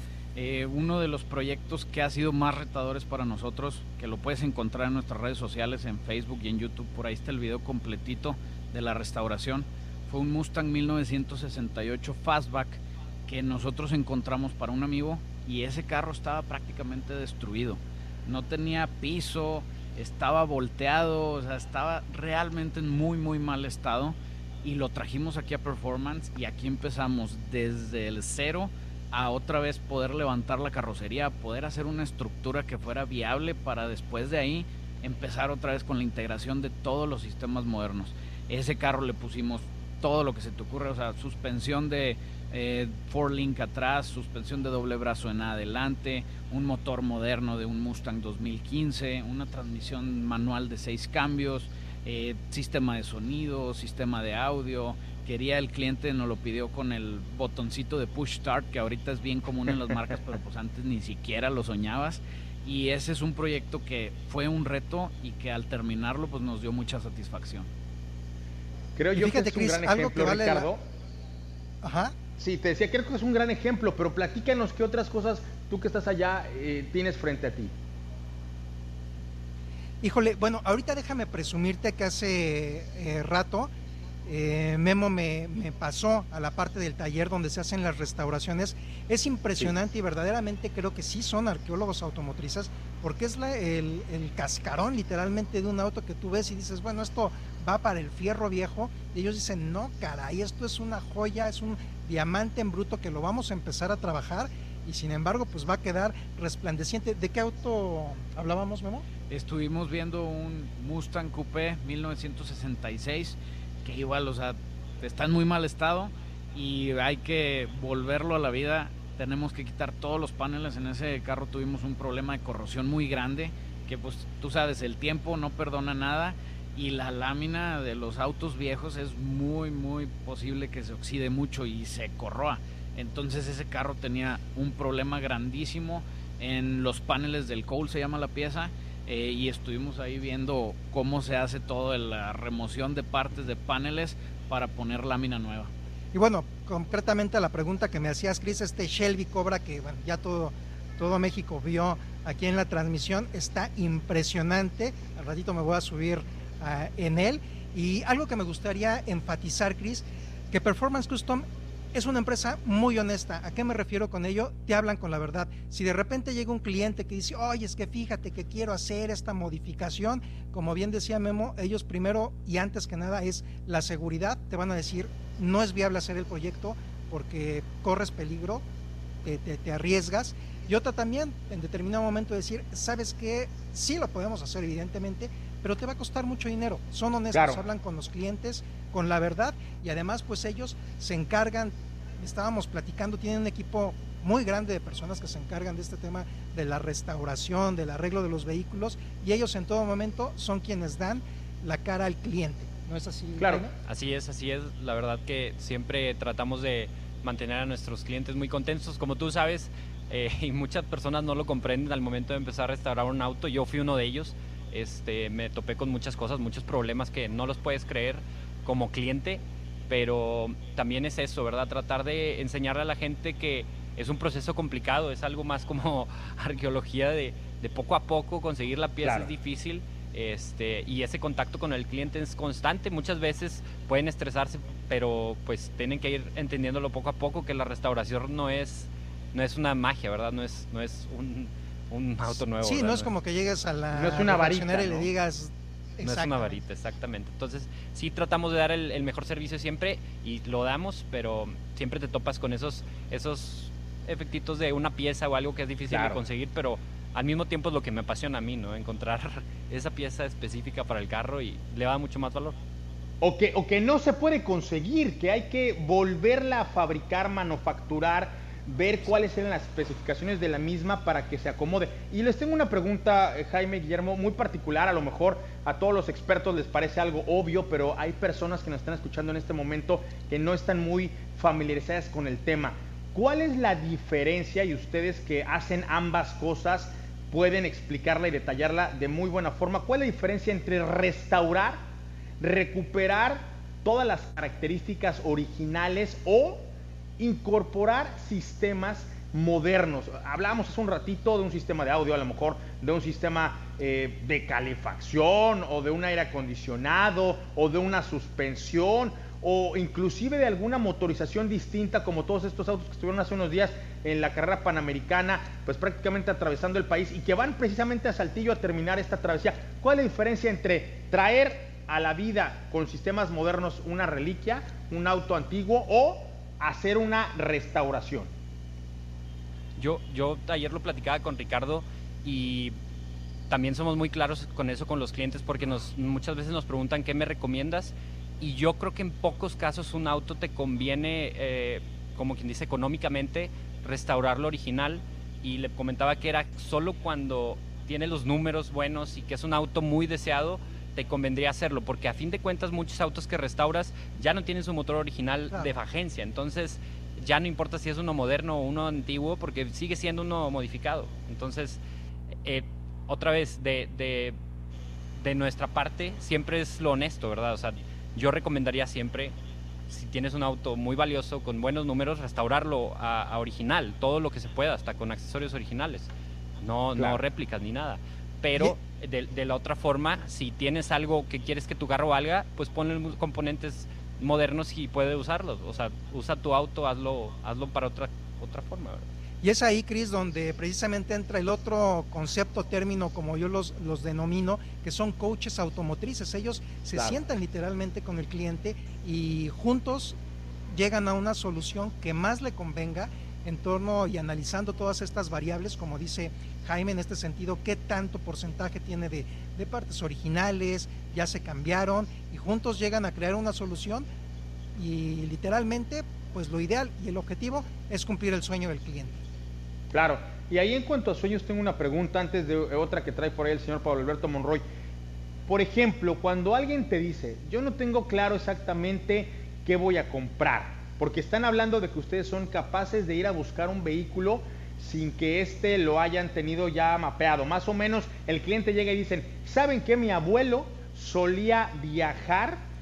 Eh, uno de los proyectos que ha sido más retadores para nosotros, que lo puedes encontrar en nuestras redes sociales, en Facebook y en YouTube, por ahí está el video completito de la restauración, fue un Mustang 1968 Fastback que nosotros encontramos para un amigo y ese carro estaba prácticamente destruido. No tenía piso, estaba volteado, o sea, estaba realmente en muy, muy mal estado. Y lo trajimos aquí a Performance y aquí empezamos desde el cero a otra vez poder levantar la carrocería, poder hacer una estructura que fuera viable para después de ahí empezar otra vez con la integración de todos los sistemas modernos. Ese carro le pusimos todo lo que se te ocurre, o sea, suspensión de eh, four link atrás, suspensión de doble brazo en adelante, un motor moderno de un Mustang 2015, una transmisión manual de seis cambios, eh, sistema de sonido, sistema de audio. Quería el cliente, nos lo pidió con el botoncito de push start, que ahorita es bien común en las marcas, pero pues antes ni siquiera lo soñabas. Y ese es un proyecto que fue un reto y que al terminarlo pues nos dio mucha satisfacción. Creo yo que es un gran ejemplo, Ricardo. Ajá. Sí, te decía, creo que es un gran ejemplo, pero platícanos qué otras cosas tú que estás allá eh, tienes frente a ti. Híjole, bueno, ahorita déjame presumirte que hace eh, rato eh, Memo me, pasó a la parte del taller donde se hacen las restauraciones. Es impresionante y verdaderamente creo que sí son arqueólogos automotrices porque es el, el, cascarón literalmente de un auto que tú ves y dices, bueno, esto va para el fierro viejo. Y ellos dicen, no, caray, esto es una joya, es un diamante en bruto que lo vamos a empezar a trabajar y sin embargo pues va a quedar resplandeciente. ¿De qué auto hablábamos, Memo? Estuvimos viendo un Mustang Coupé 1966 que igual, o sea, está en muy mal estado y hay que volverlo a la vida. Tenemos que quitar todos los paneles. En ese carro tuvimos un problema de corrosión muy grande, que pues tú sabes, el tiempo no perdona nada y la lámina de los autos viejos es muy, muy posible que se oxide mucho y se corroa. Entonces ese carro tenía un problema grandísimo en los paneles del cowl, se llama la pieza, eh, y estuvimos ahí viendo cómo se hace toda la remoción de partes de paneles para poner lámina nueva. Y bueno, concretamente la pregunta que me hacías, Chris, este Shelby Cobra que ya todo, todo México vio aquí en la transmisión, está impresionante. Al ratito me voy a subir ah, en él. Y algo que me gustaría enfatizar, Chris, que Performance Custom es una empresa muy honesta. ¿A qué me refiero con ello? Te hablan con la verdad. Si de repente llega un cliente que dice, oye, es que fíjate que quiero hacer esta modificación, como bien decía Memo, ellos primero y antes que nada es la seguridad. Te van a decir, no es viable hacer el proyecto porque corres peligro, te, arriesgas. Y otra también, en determinado momento decir, sabes que sí lo podemos hacer evidentemente, pero te va a costar mucho dinero. Son honestos, hablan con los clientes, con la verdad y además pues ellos se encargan estábamos platicando, tienen un equipo muy grande de personas que se encargan de este tema de la restauración, del arreglo de los vehículos, y ellos en todo momento son quienes dan la cara al cliente. ¿No es así? Claro. Así es, así es. La verdad que siempre tratamos de mantener a nuestros clientes muy contentos. Como tú sabes, eh, y muchas personas no lo comprenden al momento de empezar a restaurar un auto. Yo fui uno de ellos. Este, me topé con muchas cosas, muchos problemas que no los puedes creer como cliente pero también es eso, ¿verdad? Tratar de enseñarle a la gente que es un proceso complicado, es algo más como arqueología de, poco a poco conseguir la pieza es difícil. Este, y ese contacto con el cliente es constante. Muchas veces pueden estresarse, pero pues tienen que ir entendiéndolo poco a poco que la restauración no es, no es una magia, ¿verdad? No es, no es un, auto nuevo. Sí, no es como que llegues a la no es una varita, y le digas no es una varita, exactamente. Entonces, sí tratamos de dar el, mejor servicio siempre y lo damos, pero siempre te topas con esos, esos efectitos de una pieza o algo que es difícil de conseguir, pero al mismo tiempo es lo que me apasiona a mí, ¿no? Encontrar esa pieza específica para el carro y le da mucho más valor. O que, o que no se puede conseguir, que hay que volverla a fabricar, manufacturar ver cuáles eran las especificaciones de la misma para que se acomode. Y les tengo una pregunta, eh, Jaime Guillermo, muy particular, a lo mejor a todos los expertos les parece algo obvio, pero hay personas que nos están escuchando en este momento que no están muy familiarizadas con el tema. ¿Cuál es la diferencia y ustedes que hacen ambas cosas pueden explicarla y detallarla de muy buena forma? ¿Cuál es la diferencia entre restaurar, recuperar todas las características originales o incorporar sistemas modernos. Hablábamos hace un ratito de un sistema de audio, a lo mejor de un sistema eh, de calefacción o de un aire acondicionado o de una suspensión o inclusive de alguna motorización distinta como todos estos autos que estuvieron hace unos días en la carrera panamericana, pues prácticamente atravesando el país y que van precisamente a Saltillo a terminar esta travesía. ¿Cuál es la diferencia entre traer a la vida con sistemas modernos una reliquia, un auto antiguo o hacer una restauración? Yo, yo ayer lo platicaba con Ricardo y también somos muy claros con eso con los clientes porque nos, muchas veces nos preguntan qué me recomiendas y yo creo que en pocos casos un auto te conviene, eh, como quien dice, económicamente restaurarlo original y le comentaba que era solo cuando tiene los números buenos y que es un auto muy deseado, te convendría hacerlo, porque a fin de cuentas muchos autos que restauras ya no tienen su motor original de agencia, entonces ya no importa si es uno moderno o uno antiguo, porque sigue siendo uno modificado. Entonces, eh, otra vez, de, de, de, nuestra parte, siempre es lo honesto, ¿verdad? O sea, yo recomendaría siempre, si tienes un auto muy valioso, con buenos números, restaurarlo a, original, todo lo que se pueda, hasta con accesorios originales, no, no réplicas ni nada. Pero de, la otra forma, si tienes algo que quieres que tu carro valga, pues ponle componentes modernos y puede usarlos. O sea, usa tu auto, hazlo, hazlo para otra, otra forma. Y es ahí, Cris, donde precisamente entra el otro concepto, término, como yo los, los denomino, que son coaches automotrices. Ellos se sientan literalmente con el cliente y juntos llegan a una solución que más le convenga en torno y analizando todas estas variables, como dice Jaime en este sentido, qué tanto porcentaje tiene de, partes originales, ya se cambiaron y juntos llegan a crear una solución y literalmente pues lo ideal y el objetivo es cumplir el sueño del cliente. Claro, y ahí en cuanto a sueños tengo una pregunta antes de otra que trae por ahí el señor Pablo Alberto Monroy. Por ejemplo, cuando alguien te dice, yo no tengo claro exactamente qué voy a comprar, porque están hablando de que ustedes son capaces de ir a buscar un vehículo sin que éste lo hayan tenido ya mapeado. Más o menos el cliente llega y dicen, ¿saben que mi abuelo solía viajar